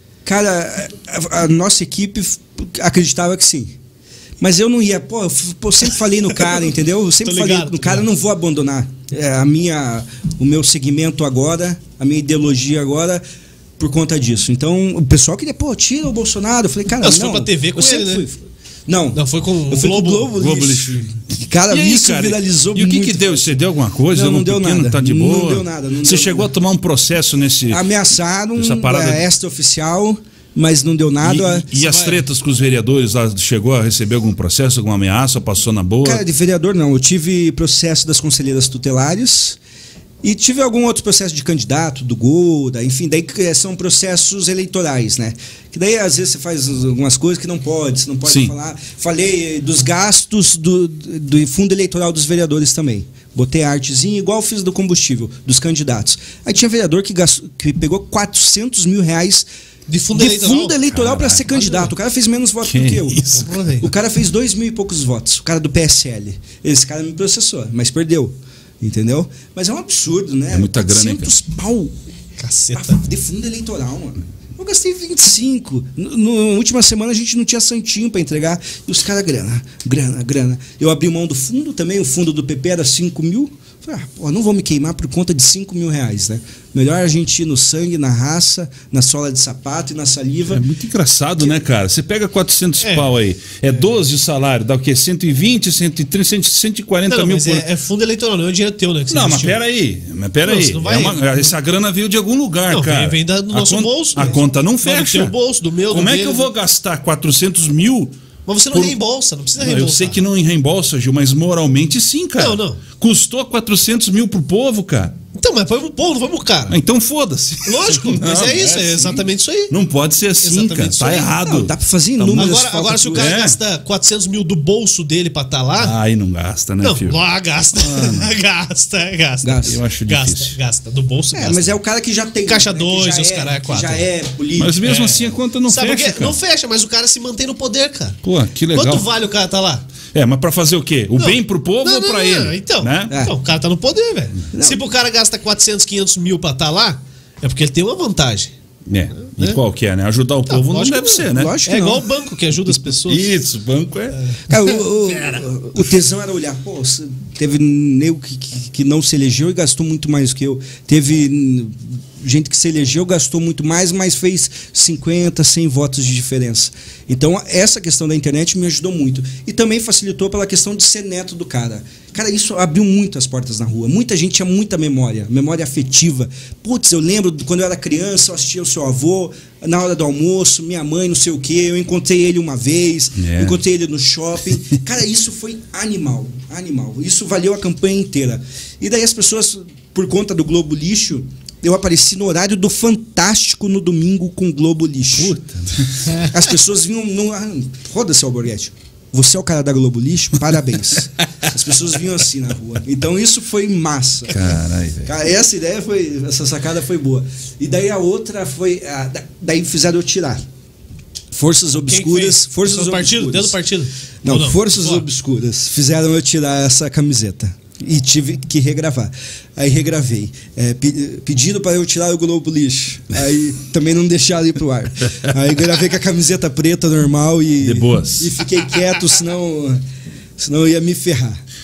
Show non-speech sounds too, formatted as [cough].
Cara, a, a nossa equipe f- acreditava que sim. Mas eu não ia, pô, eu f- pô, sempre falei no cara, entendeu? Eu sempre Tô falei ligado, no tô cara, eu ligado. não vou abandonar. É, a minha, o meu segmento agora, a minha ideologia agora, por conta disso. Então, o pessoal queria, pô, tira o Bolsonaro. Eu falei, cara, Não, não. você foi pra TV com eu ele, sempre né? fui. Não, Não, foi com o eu fui Globo- com o Globo, Globo Lixo. Cara, E aí, isso cara, viralizou E o que muito. que deu? Você deu alguma coisa? Não, não Um deu pequeno, nada. Tá de Não boa? deu nada, não Você deu chegou nada. Tá a tomar um processo nesse... Ameaçaram Essa parada- é, extra-oficial, mas não deu E- nada. E, e as vai- tretas com os vereadores lá, chegou a receber algum processo, alguma ameaça, passou na boa? Cara, de vereador não. Eu tive processo das conselheiras tutelares e tive algum outro processo de candidato, do Gol, da, enfim, daí que eh, são processos eleitorais, né? Que daí às vezes você faz algumas coisas que não pode, você não pode Sim. falar. Falei eh, dos gastos do, do fundo eleitoral dos vereadores também. Botei artezinha, igual fiz do combustível, dos candidatos. Aí tinha vereador que, gastou, que pegou 400 mil reais De fundo eleitoral? para ser Caraca. candidato. O cara fez menos votos Que do que eu. isso, Pô, velho. O cara fez dois mil e poucos votos, o cara do PSL. Esse cara me processou, mas perdeu. Entendeu? Mas é um absurdo, né? É muita grana, hein, 400 pau Caceta. pra- de fundo eleitoral, mano. Eu gastei 25. No, no- na última semana a gente não tinha santinho pra entregar. E os caras, grana, grana, grana. Eu abri mão do fundo também, o fundo do PP era 5 mil. Falei, ah, pô, não vou me queimar por conta de 5 mil reais, né? Melhor a gente ir no sangue, na raça, na sola de sapato e na saliva. É muito engraçado, né, cara? Você pega 400 É. pau aí, é 12 o salário, dá o quê? 120, 130, 100, 140 Não, não, mil mas por é, é fundo eleitoral, não é o dinheiro teu, né? que você Não, mas investiu. peraí, mas Não, peraí. você não vai- É uma- essa grana veio de algum lugar, Não, vem- cara. vem da- do A nosso conta- bolso, A né? conta não Não, do fecha. teu bolso, do meu, do Como é dele, que eu né? vou gastar 400 mil? Mas você não por- reembolsa, não precisa Não, eu reembolsar. sei que não em reembolsa, Gil, mas moralmente sim, cara. Não, não. Custou 400 mil pro povo, cara. Então, mas foi pro povo, não foi pro Ah, cara. Então foda-se. Lógico, [laughs] mas Não, é isso, é, assim. exatamente isso aí. Não pode ser assim, Exatamente cara. isso Tá aí. errado. Não, dá pra fazer Tá inúmeras Agora, agora se o cara É. gasta 400 mil do bolso dele pra estar tá lá. Aí não gasta, né, não, filho? lá gasta, [laughs] gasta, gasta. Gasta. Eu acho Gasta, difícil. gasta. Do bolso É, gasta. um mas é o cara que já tem. Caixa né, que dois, já os cara é que quatro. Já é político. Mas mesmo assim a conta não Sabe o fecha, quê? cara. Não fecha, mas o cara se mantém no poder, cara. Pô, que legal. Quanto vale o cara tá lá? É, mas pra fazer o quê? O Não. bem pro povo Não, ou não, pra não, ele? não, Então, né? então, o cara tá no poder, velho. É. Não. Se o cara gasta 400, 500 mil pra estar tá lá, é porque ele tem uma vantagem. É, e Né? qual que é, né? Ajudar o povo não lógico deve que ser, né? Lógico é que não. igual o banco que ajuda as pessoas. Isso, banco é. Cara, o, o- o tesão era olhar, pô, se- teve nego que, que, que não se elegeu e gastou muito mais que eu. Teve hum, gente que se elegeu, gastou muito mais, mas fez 50, 100 votos de diferença. Então, essa questão da internet me ajudou muito. E também facilitou pela questão de ser neto do cara. Cara, isso abriu muito as portas na rua. Muita gente tinha muita memória, memória afetiva. Putz, eu lembro de quando eu era criança, eu assistia o seu avô na hora do almoço, minha mãe, não sei o quê. Eu encontrei ele uma vez, É. encontrei encontrei ele no shopping. Cara, isso foi animal, animal. Isso valeu a campanha inteira. E daí as pessoas, por conta do Globo Lixo, eu apareci no horário do Fantástico no domingo com o Globo Lixo. [laughs] As pessoas vinham. No... ah, Foda-se, Alborguete. Você é o cara da Globo Lixo? Parabéns. As pessoas vinham assim na rua. Então isso foi massa. Caralho, É. velho. Cara, essa ideia foi. Essa sacada foi boa. E daí a outra foi. a- da- daí fizeram eu tirar. Forças Quem que obscuras. fez? Forças Dentro do partido, obscuras. dentro do partido. Não, Ou forças Fora. obscuras fizeram eu tirar essa camiseta. E tive que regravar. Aí regravei. É, pe- pediram para eu tirar o Globo Lixo. Aí também não deixaram ir pro ar. Aí gravei com a camiseta preta normal e. De boas. E fiquei quieto, senão. Senão eu ia me ferrar.